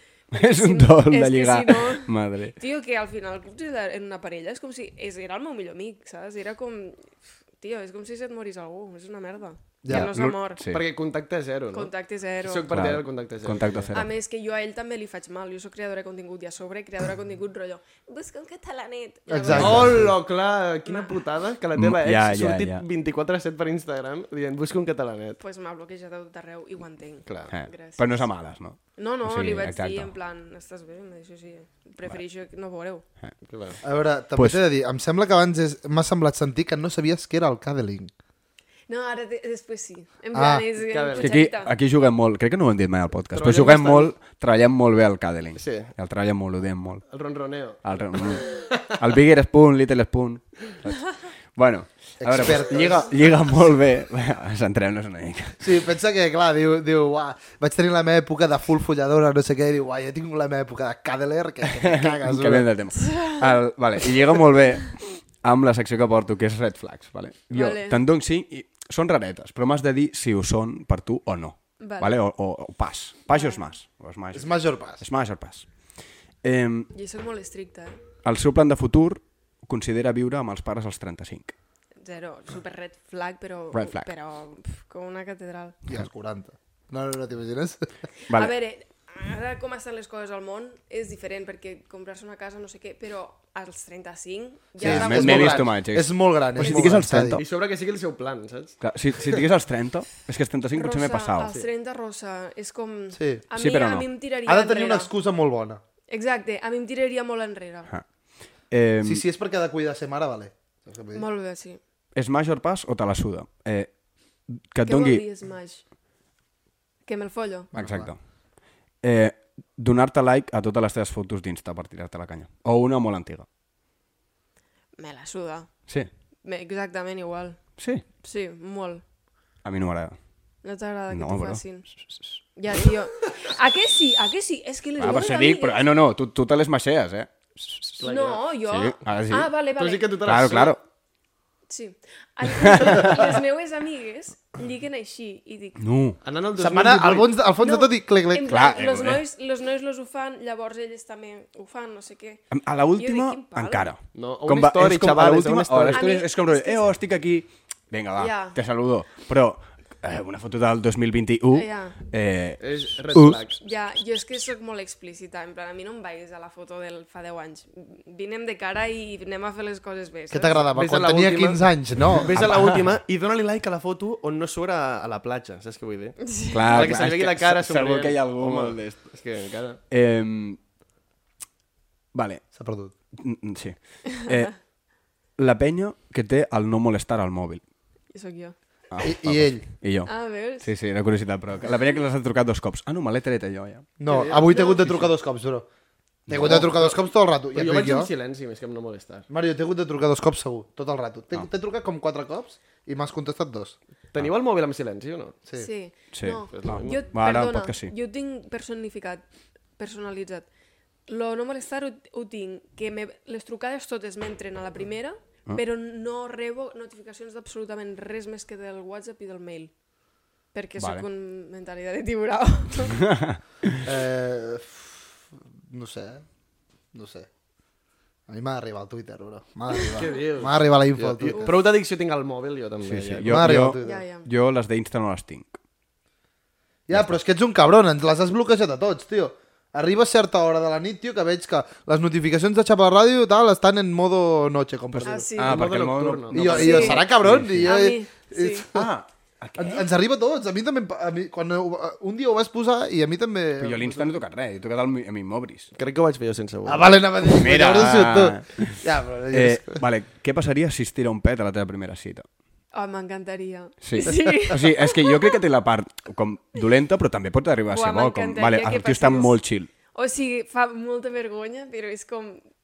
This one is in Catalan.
Perquè És si un no- dol és de que lligar. Si no, Madre. tio, que al final en una parella és com si... És, era el meu millor amic, saps? Era com... Tio, és com si se't morís algú, és una merda. Ja, Ja, no s'ha mort. Sí. Perquè contacte zero, no? Contacte zero. Soc Clar. partidari del contacte zero. Contacte zero. A més, que jo a ell també li faig mal. Jo sóc creadora de contingut i a sobre creadora de contingut rotllo. Busca un catalanet. Llavors, Exacte. Hola, clar, quina putada que la Mm, teva ex ja, ha ja, sortit ja. 24-7 per Instagram dient busco un catalanet. Pues m'ha bloquejat a tot arreu i ho entenc. Clar. Eh, Gràcies. però no és a males, no? No, no, O o sigui, sigui, li vaig exacte. dir en plan, estàs bé? Em va dir, sí, sí, prefereixo que no veureu. Eh. Ah. Clar. A veure, també Pues- pues... t'he de dir, em sembla que abans és- m'ha semblat sentir que no sabies què era el cadeling. No, ara de, després sí. En Ah, plan, és que a en veure. És que aquí, putxarita. aquí juguem molt, crec que no ho hem dit mai al podcast, però Treballem juguem bastant. molt, treballem molt bé al Cadeling. Sí. El treballem molt, l'odiem molt. El ronroneo. El, re- el Bigger Spoon, Little Spoon... saps? Bueno, a veure, pues, Expertos. lliga, lliga molt bé. Centrem-nos una mica. Sí, pensa que, clar, diu, diu uah, vaig tenir la meva època de full folladora, no sé què, i diu, uah, jo tinc la meva època de cadeler, que, que te cagues. que bro. del tema. El, vale, I lliga molt bé amb la secció que porto, que és red flags. Vale? Jo Vale. te'n dono cinc i són raretes, però m'has de dir si ho són per tu o no. Vale. Vale? O, o, o pas. Pas o es mas. O es mas. És major pas. Es mas o pas. Eh, Jo soc molt estricta, eh? el seu plan de futur considera viure amb els pares als 35. Zero, super red flag, però... Red flag. Però pf, com una catedral. I als 40. No, no, no t'imagines? Vale. A veure, ara com estan les coses al món és diferent, perquè comprar-se una casa, no sé què, però als 35 ja Sí, era me- molt me he gran. vist too much, sí. És molt gran. Però és si molt digués gran, als s'ha de 30. I dir. sobre que sigui el seu plan, saps? Clar, si, si et digués als 30, és que als 35 potser m'he Rosa, passat. Als 30 rosa, és com... Sí. A mi, Sí, però a no. mi em tiraria Ha de tenir enrere. una excusa molt bona. Exacte, a mi em tiraria molt enrere. Ah. Eh, Si, si és perquè ha de cuidar ser mare, vale. Saps què vull dir? Molt bé, sí. És major pas o te la suda? Eh, que et Què vol doni... dir smash? Que me'l follo? Exacte. Eh, Donar-te like a totes les teves fotos d'Insta per tirar-te la canya. O una molt antiga. Me la suda. Sí. Me- Exactament igual. Sí. Sí, molt. A mi no m'agrada. No t'agrada que No, t'ho però- facin. Ja, tio. A què sí? A què sí? És que les Ah, per meves això dic, amigues- però... Ah, no, no, tu, tu te les maxees, eh? No, jo... Sí, ara sí. Ah, vale, Tu vale. sí que tu te Claro, la claro. Sí. Les meves amigues lliguen així i dic... No. Anant al 2018... Setmana, al fons, al fons de tot i clic, en clic. plan, Clar, eh, los, eh. nois, los nois los ho fan, llavors elles també ho fan, no sé què. A la última, quin pal. encara. No, a un Com va- story, és com a xavales, a l'última- un story. a la story A mi- és com, és que- eh, oh, estic aquí. Vinga, va, Ja. te saludo. Però eh, una foto del 2021... Ja. Eh, És red flags. Ja, jo és que sóc molt explícita, en plan, a mi no em vaguis a la foto del fa 10 anys. Vinem de cara i anem a fer les coses bé, Què saps? t'agradava? Ves a Quan la tenia última. 15 anys, no? Ves a l'última i dóna-li like a la foto on no surt a, a la platja, saps què vull dir? Clar, Ah, que clar, se li és vegi que la cara se- segur somrient. que hi ha algú Home, molt d'est. És que encara... Eh, vale, S'ha perdut. mm, mm, sí. Eh, la penya que té el no molestar al mòbil. I sóc jo. Ah, I, va, I ell. I jo. Ah, veus? Sí, sí, era curiositat, però que- la penya que les ha trucat dos cops. Ah, no, me l'he tret jo, ja. No, avui t'he hagut de trucar dos cops, però. T'he hagut de trucar dos cops tot el rato. I Però et jo dic vaig jo. en silenci, més que em no molestar. Mario, t'he hagut de trucar dos cops segur, tot el rato. T'he t'he trucat com quatre cops i m'has contestat dos. Teniu el mòbil en silenci o no? Sí. sí. Sí. Sí. No, Pues la- jo, Va, ara el perdona, podcast sí. jo ho tinc personificat, personalitzat. Lo no molestar ho, ho tinc, que me, les trucades totes m'entren a la primera, ah. però no rebo notificacions d'absolutament res més que del WhatsApp i del mail. Perquè Vale. vale. sóc un mentalitat de tiburó. Eh, f- no sé, no sé. A mi m'ha d'arribar al Twitter, bro. M'ha Què d'arribar. dius? M'ha d'arribar la info Jo, al jo, Twitter. prou d'addicció tinc al mòbil, jo també. Sí, sí. ja. Jo, Mare, jo, tu. ja, ja. jo les d'Insta no les tinc. Ja, però és que ets un cabron, ens les has bloquejat a tots, tio. Arriba a certa hora de la nit, tio, que veig que les notificacions de Xapa Ràdio tal, estan en modo noche, com per Ah, dir-ho. sí. Ah, El perquè el mode mòbil... nocturno. No... I jo, Sí. i jo serà cabron. I jo, A mi, sí. i- Ah, Ens, ens arriba a tots. A mi també... em pa- A mi, quan ho- un dia ho vas posar i a mi també... però jo a l'Insta no he tocat res, he tocat el, mi- a mi mobris. Crec que ho vaig fer jo sense voler. Ah, vale, anava a dir... Mira. llavors has sigut tu. Ja, però... Eh, Eh, vale, què passaria si es tira un pet a la teva primera cita? Oh, m'encantaria. Sí. sí. O sigui, és que jo crec que té la part com dolenta, però també pot arribar a Buah, ser bo. Com, m'encantaria vale, que el tio està passés. molt chill. O sigui, fa molta vergonya, però és com...